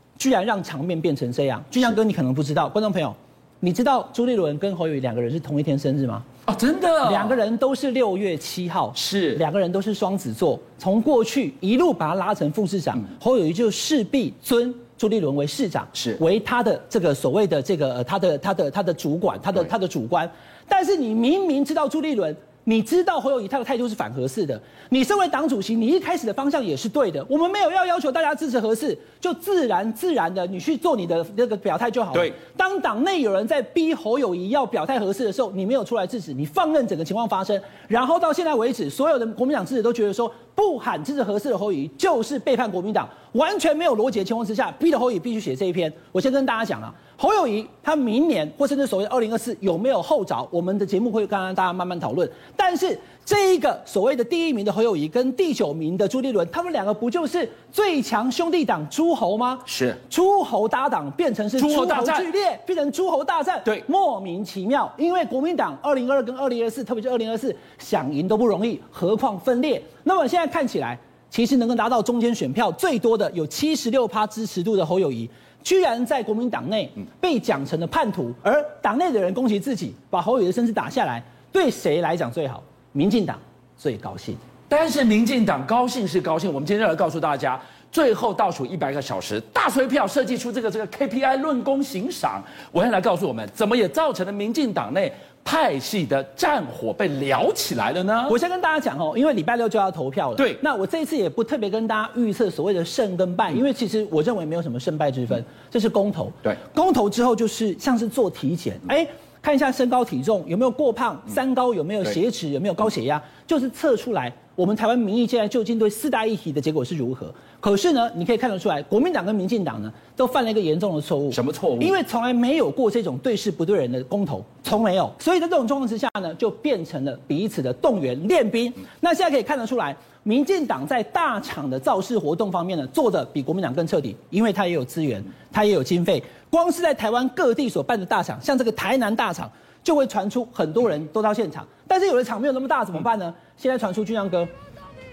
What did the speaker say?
居然让场面变成这样。俊亮哥，你可能不知道，观众朋友，你知道朱立伦跟侯友谊两个人是同一天生日吗？哦，真的，两个人都是六月七号，是两个人都是双子座。从过去一路把他拉成副市嗯长，侯友谊就势必尊朱立伦为市长，是为他的这个所谓的这个、呃、他的他的他的主管，他的对他的主观。但是你明明知道朱立伦。你知道侯友谊他的态度是反合适的，你身为党主席，你一开始的方向也是对的。我们没有要要求大家支持合适，就自然自然的你去做你的那个表态就好了。对当党内有人在逼侯友谊要表态合适的时候，你没有出来制止，你放任整个情况发生，然后到现在为止，所有的国民党支持都觉得说，不喊支持合适的侯友谊就是背叛国民党，完全没有逻辑的情况之下，逼得侯友谊必须写这一篇。我先跟大家讲啊，侯友谊他明年或甚至所谓二零二四有没有后着，我们的节目会跟大家慢慢讨论。但是这一个所谓的第一名的侯友谊跟第九名的朱立伦，他们两个不就是最强兄弟党诸侯吗？是诸侯搭档变成是诸侯大战巨烈，变成诸侯大战，对莫名其妙。因为国民党二零二跟二零二四，特别是二零二四，想赢都不容易，何况分裂。那么现在看起来，其实能够拿到中间选票最多的有七十六趴支持度的侯友谊。居然在国民党内被讲成了叛徒，而党内的人攻击自己，把侯友谊的身子打下来，对谁来讲最好？民进党最高兴。但是民进党高兴是高兴，我们今天要来告诉大家，最后倒数一百个小时，大水票设计出这个这个 KPI 论功行赏，我要来告诉我们，怎么也造成了民进党内派系的战火被撩起来了呢？我先跟大家讲哦，因为礼拜六就要投票了。对嗯那我这一次也不特别跟大家预测所谓的胜跟败，因为其实我认为没有什么胜败之分，这是公投。对嗯公投之后就是像是做体检，哎、看一下身高体重有没有过胖，三高有没有对血脂，有没有高血压，就是测出来我们台湾民意现在究竟对四大议题的结果是如何。可是呢，你可以看得出来，国民党跟民进党呢都犯了一个严重的错误。什么错误因为从来没有过这种对事不对人的公投，从没有。所以在这种状况之下呢，就变成了彼此的动员练兵。嗯那现在可以看得出来，民进党在大厂的造势活动方面呢，做的比国民党更彻底，因为它也有资源，嗯它也有经费。光是在台湾各地所办的大厂，像这个台南大厂，就会传出很多人都到现场。但是有的场没有那么大，怎么办嗯呢？现在传出俊亮哥，